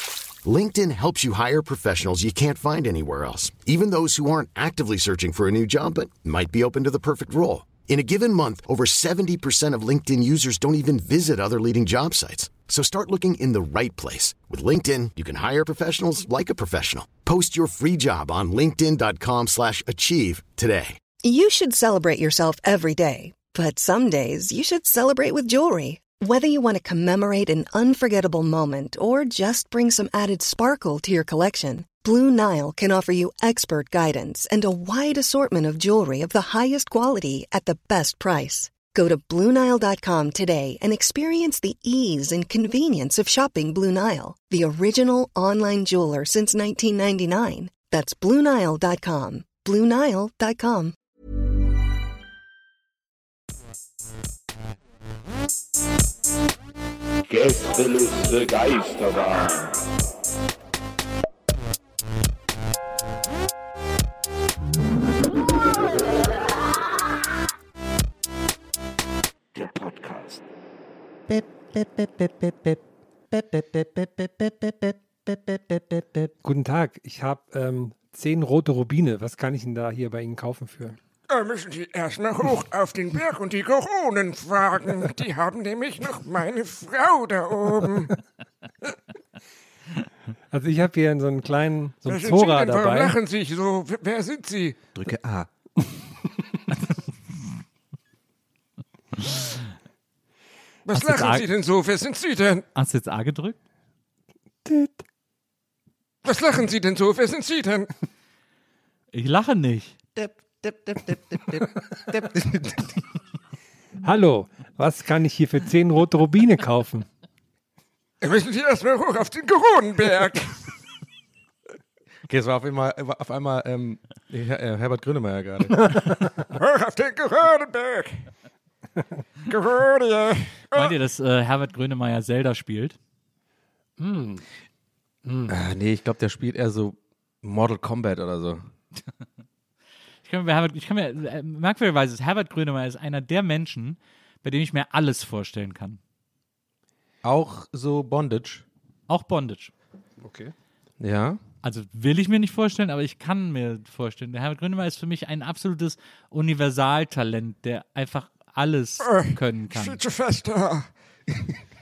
LinkedIn helps you hire professionals you can't find anywhere else, even those who aren't actively searching for a new job but might be open to the perfect role. In a given month, over 70% of LinkedIn users don't even visit other leading job sites. So start looking in the right place. With LinkedIn, you can hire professionals like a professional. Post your free job on linkedin.com slash achieve today. You should celebrate yourself every day, but some days you should celebrate with jewelry. Whether you want to commemorate an unforgettable moment or just bring some added sparkle to your collection, Blue Nile can offer you expert guidance and a wide assortment of jewelry of the highest quality at the best price. Go to BlueNile.com today and experience the ease and convenience of shopping Blue Nile, the original online jeweler since 1999. That's BlueNile.com. BlueNile.com. Gästeliste Geisterbahn. Der Podcast. Guten Tag, ich habe ähm, zehn rote Rubine. Was kann ich denn da hier bei Ihnen kaufen für? Da müssen Sie erstmal hoch auf den Berg und die Koronen fragen. Die haben nämlich noch meine Frau da oben. Also ich habe hier so einen kleinen, so einen sind Sie Zora denn? Warum dabei. lachen Sie so? Wer- sind Sie? Drücke A. Was Hast lachen Sie denn so? Wer sind Sie denn? Hast du jetzt A gedrückt? Was lachen Sie denn so? Wer sind Sie denn? Ich lache nicht. Hallo, was kann ich hier für zehn rote Rubine kaufen? Da müssen Sie erstmal hoch auf den Koronenberg. Okay, es war auf einmal, auf einmal ähm, Her äh, Herbert Grönemeyer gerade. hoch auf den Koronenberg. Korone. Meint ihr, dass äh, Herbert Grönemeyer Zelda spielt? ah, nee, ich glaube, der spielt eher so Mortal Kombat oder so. Ich kann mir, Herbert, ich kann mir äh, merkwürdigerweise ist Herbert Grönemeyer ist einer der Menschen, bei dem ich mir alles vorstellen kann. Auch so Bondage. Auch Bondage. Okay. Ja. Also will ich mir nicht vorstellen, aber ich kann mir vorstellen. Der Herbert Grönemeyer ist für mich ein absolutes Universaltalent, der einfach alles können kann. da.